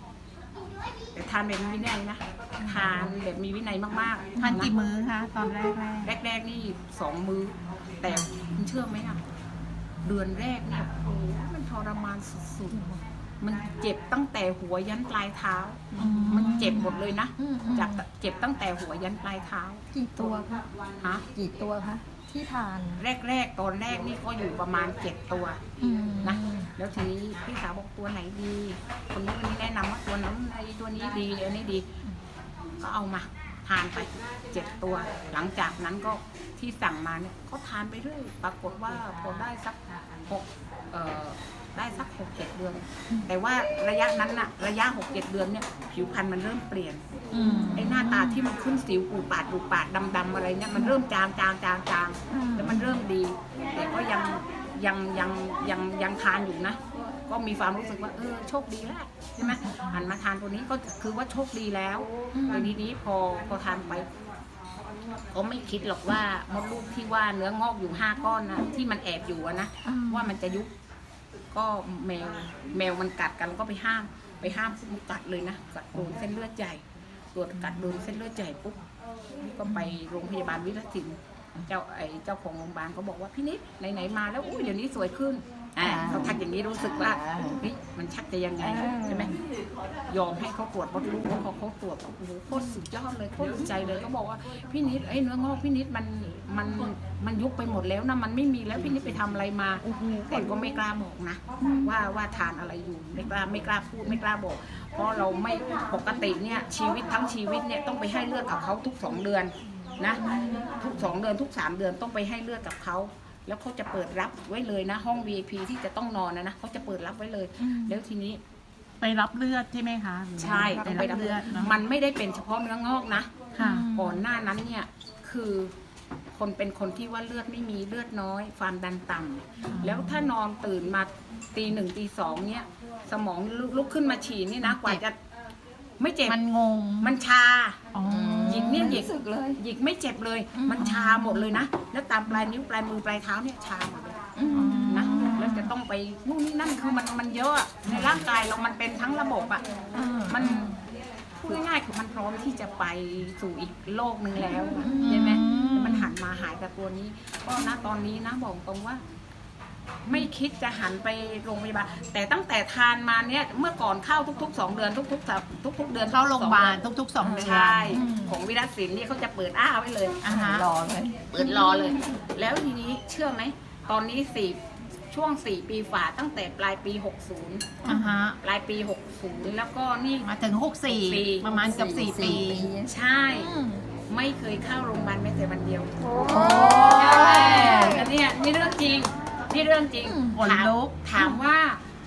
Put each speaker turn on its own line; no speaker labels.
แต่ทานแบบมีวินัยนะทานแบบมีวินัยมากๆ
ทานกี่ะมื้อคะตอนแรกแรก
แรกๆนี่สองมือแต่คุณเชื่อไหมอะ เดือนแรกเนี่ยโอ้โหมันทรมานสุดๆ มันเจ็บตั้งแต่หัวยันปลายเท้า มันเจ็บหมดเลยนะ
อืมอืม
จากเจ็บตั้งแต่หัวยันปลายเท้า
กี่ตัวคะ
ฮะ
กี่ตัวคะ ที่ทาน
แรกๆ ตอนแรกนี่ก็อยู่ประมาณเจ็ดตัว
อืม
นะ แล้วทีนี้พี่สาวบอกตัวไหนดี คนนี้คนนี้แนะนำว่าตัวนั้นไอ้ตัวนี้ดีอันนี้ดี ก็เอามา ทานไปเจ็ดตัว หลังจากนั้นก็ที่สั่งมาเนี่ยก็ทานไปเรื่อยปรากฏว่าพอได้สักหกเอ่อได้สักหกเจ็ดเดือน แต่ว่าระยะนั้นน่ะระยะหกเจ็ดเดือนเนี่ยผิวพรรณมันเริ่มเปลี่ยน
อ
ไอ้หน้าตาที่มันขึ้นสิวปูปาดปูปาดดำๆอะไรเนี่ยมันเริ่มจางจางจางจางแล้วมันเริ่มดี แต่ก็ยังยังยังยังยังทานอยู่นะ ก็มีความรู้สึกว่าเออโชคดีแล้วใช่ไหมหันมาทานตัวนี้ก็คือว่าโชคดีแล้วแต่ทีนี้พอพอทานไปก็ไม่คิดหรอกว่ามดลูกที่ว่าเนื้องอกอยู่ห้าก้อนนะที่มันแอบอยู่อะนะว่ามันจะยุบก็แมวแมวมันกัดกันก็ไปห้าม ไปห้ามปุ๊บมันกัดเลยนะกัดโดนเส้นเลือดใหญ่ตรวจกัดโดนเส้นเลือดใหญ่ปุ๊บก็ไปโรงพยาบาลวิรศิลป์เจ้าไอเจ้าของโรงพยาบาลก็บอกว่าพี่นิดไหนๆมาแล้วอุ้ยเดี๋ยวนี้สวยขึ้น อ่าเขาทักอย่างนี้รู้สึกว่าเฮ้ยมันชักจะยังไงใช่ไหมยอมให้เขาตรวจมดลูกเพราะเขาเขาตรวจโอ้โหโคตรสุดยอดเลยโคตรดีใจเลยเขาบอกว่าพี่นิดไอ้เนื้องอกพี่นิดมันมันมันยุบไปหมดแล้วนะมันไม่มีแล้วพี่นิดไปทำอะไรมาแต่ก็ไม่กล้าบอกนะ ว่าว่าทานอะไรอยู่ไม่กล้าไม่กล้าพูดไม่กล้าบอก เพราะเราไม่ปกติเนี่ยชีวิตทั้งชีวิตเนี่ยต้องไปให้เลือดกับเขาทุกสองเดือนนะทุกสองเดือนทุกสามเดือนต้องไปให้เลือดกับเขา แล้วเขาจะเปิดรับไว้เลยนะ ห้อง VIP ที่จะต้องนอนนะนะเขาจะเปิดรับไว้เลยแล้วทีนี้
ไปรับเลือดใช่ไหมคะหรือ
ใช่
ไป
ต้องไป
รั
รั
บบเลื
เลื
อ
อ
ด
ด
เนาะ
มันไม่ได้เป็นเฉพาะเนื้องอกนะ
ค่ะ
ก่อนหน้านั้นเนี่ยคือคนเป็นคนที่ว่าเลือดไม่มีเลือดน้อยความดันต่ำแล้วถ้านอนตื่นมาตีหนึ่งตีสองเนี่ย สมองลุกลุกขึ้นมาฉี่นี่นะกว่าจะไม่เจ็บ
มันงง
มันชา
อ๋อ
ห ยิกเนี่ยหยิก
รู้สึกเลย
หยิกไม่เจ็บเลย
อืม
มันชาหมดเลยนะ แล้วตามปลายนิ้วปลายมือปลายเท้าเนี่ยชาหมดเลย
อืม
นะแล้วจะต้องไปนู่นนี่นั่นคือมันมันเยอะอะในร่างกายเรามันเป็นทั้งระบบอะ
อืม
มันพูดง่ายๆคือมันพร้อมที่จะไปสู่อีกโลกหนึ่งแล้วอะ
อืม
ใช่ไหมแต่มันหันมาหายกับตัวนี้ ก็นะตอนนี้นะบอกตรงว่า ไม่คิดจะหันไปโรงพยาบาลแต่ตั้งแต่ทานมาเนี่ยเมื่อก่อนเข้าทุกๆสองเดือนทุกๆสัปทุก ๆ เดือน
เข้าโรงพยาบาล
สอ
ทุกๆสองเดือน
ใช่
อืม
ของวิรัตศิลป์นี่เขาจะเปิดอ้าไว้เลย
อ่าฮะ
รอเลย
เปิดรอเลย แล้วทีนี้เชื่อไหมตอนนี้สี่ช่วงสี่ปีฝ่าตั้งแต่ปลายปี 60
อ่าฮะ
ปลายปี 60 แล้วก็นี่
มาถึงหกสี่
ปี
ประมาณเกับสี่ปี
ใช่
อืม
ไม่เคยเข้าโรงพยาบาลแม้แต่วันเดียว
โอ้
ใช่ นี่เรื่องจริง
อืมขน
ถาม
ลุก
ถามว่า